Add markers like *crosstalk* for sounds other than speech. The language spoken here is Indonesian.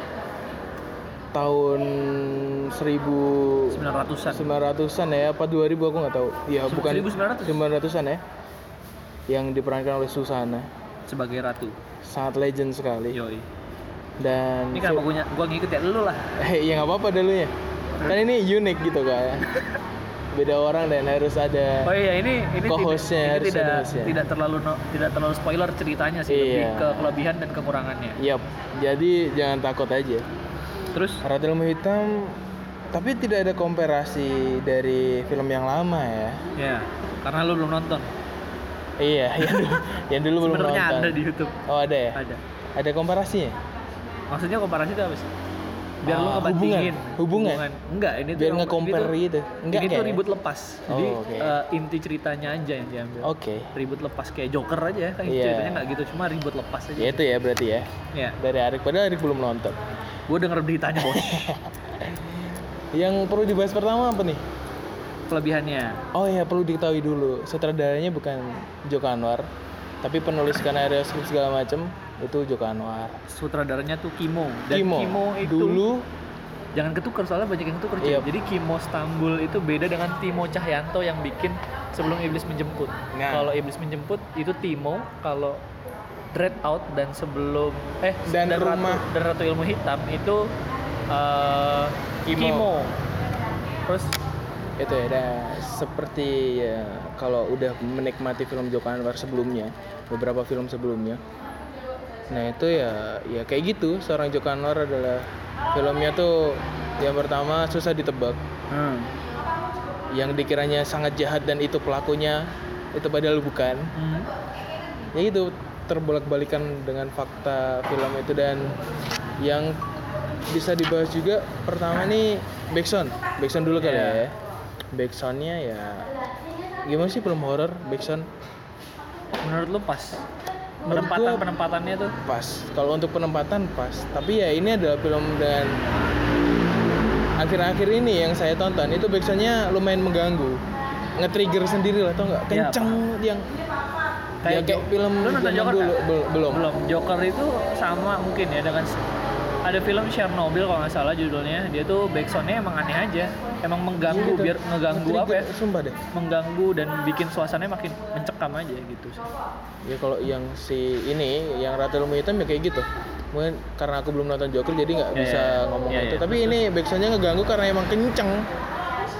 Tahun 1900 900-an. 900-an ya apa 2000 aku nggak tahu. Ya bukan 1900. 900-an ya. Yang diperankan oleh Susana. Sebagai ratu. Sangat legend sekali. Yoi. Iya. Dan Ini kan- kenapa gua, gua ngikut ya lu lah. *laughs* Eh, ya nggak apa-apa dulu ya. Kan ini unik gitu *laughs* kan. Beda orang dan harus Oh ada. iya ini ini, Co-hostnya tidak, ini harus ada tidak, hostnya. tidak terlalu no- tidak terlalu spoiler ceritanya sih lebih Iya. ke kelebihan dan kekurangannya. Yap. Jadi jangan takut aja. Terus Ratu Ilmu Hitam tapi tidak ada komparasi dari film yang lama ya. ya karena lu belum nonton. Iya, *laughs* yang dulu, yang dulu belum Sebenarnya nonton. ada di YouTube. Oh, ada ya? Ada. Ada komparasinya? Maksudnya komparasi itu apa sih? Biar lu Ah, ngebandingin hubungan. Hubungan? Enggak, ini tuh Biar yang- nge-compare ini gitu. tuh- Enggak Ini tuh ya? ribut lepas. Oh, Jadi oke. eh, inti ceritanya aja yang diambil. Oke. Ribut lepas kayak Joker aja ya, kan Iya. ceritanya nggak gitu, cuma ribut lepas aja. Ya itu ya berarti ya. Ya, Dari Arik padahal Arik belum nonton. gue denger beritanya *laughs* bos. Yang perlu dibahas pertama apa nih? Kelebihannya. Oh ya perlu diketahui dulu sutradaranya bukan Joko Anwar, tapi penulis skenario skrip segala macem itu Joko Anwar. Sutradaranya tuh Kimo. Dan Kimo, Kimo, itu dulu jangan ketukar soalnya banyak yang ketukar. cuy. Iya. Jadi Kimo Stambul itu beda dengan Timo Cahyanto yang bikin sebelum iblis menjemput. Nah. Kalau iblis menjemput itu Timo, kalau Dread Out dan sebelum eh Dan Rumah. Ratu, dan Ratu Ilmu Hitam itu eh, Kimo. Kimo. Terus itu ya, nah, seperti ya, kalau udah menikmati film Joko Anwar sebelumnya, beberapa film sebelumnya. Nah itu ya ya kayak gitu seorang Joko Anwar adalah filmnya tuh yang pertama susah ditebak, hmm. yang dikiranya sangat jahat dan itu pelakunya itu padahal bukan. hmm, ya itu terbolak-balikan dengan fakta film itu dan yang bisa dibahas juga pertama nih backsound backsound dulu kali Iya. ya backsoundnya ya gimana sih film horor backsound menurut lu pas Menurut penempatan gua- penempatannya tuh pas kalau untuk penempatan pas tapi ya ini adalah film dengan akhir-akhir ini yang saya tonton itu backsoundnya lumayan mengganggu nge-trigger sendiri lah tau nggak Iya, kenceng yang ya, kayak Jo- film Iya, lu nonton zaman Joker dulu nggak? Bel- belum belum Joker itu sama mungkin ya dengan s- ada film Chernobyl kalau nggak salah judulnya dia tuh backsoundnya emang aneh aja emang mengganggu Gitu. biar mengganggu apa ya Nge-trigger, Sumpah deh. mengganggu dan bikin suasananya makin mencekam aja gitu sih. Ya kalau yang si ini, yang Ratu Ilmu Hitam ya kayak gitu. Mungkin karena aku belum nonton Joker jadi nggak Ya, bisa ya. ngomong Ya, itu. ya, Tapi ini backsoundnya ngeganggu karena emang kenceng.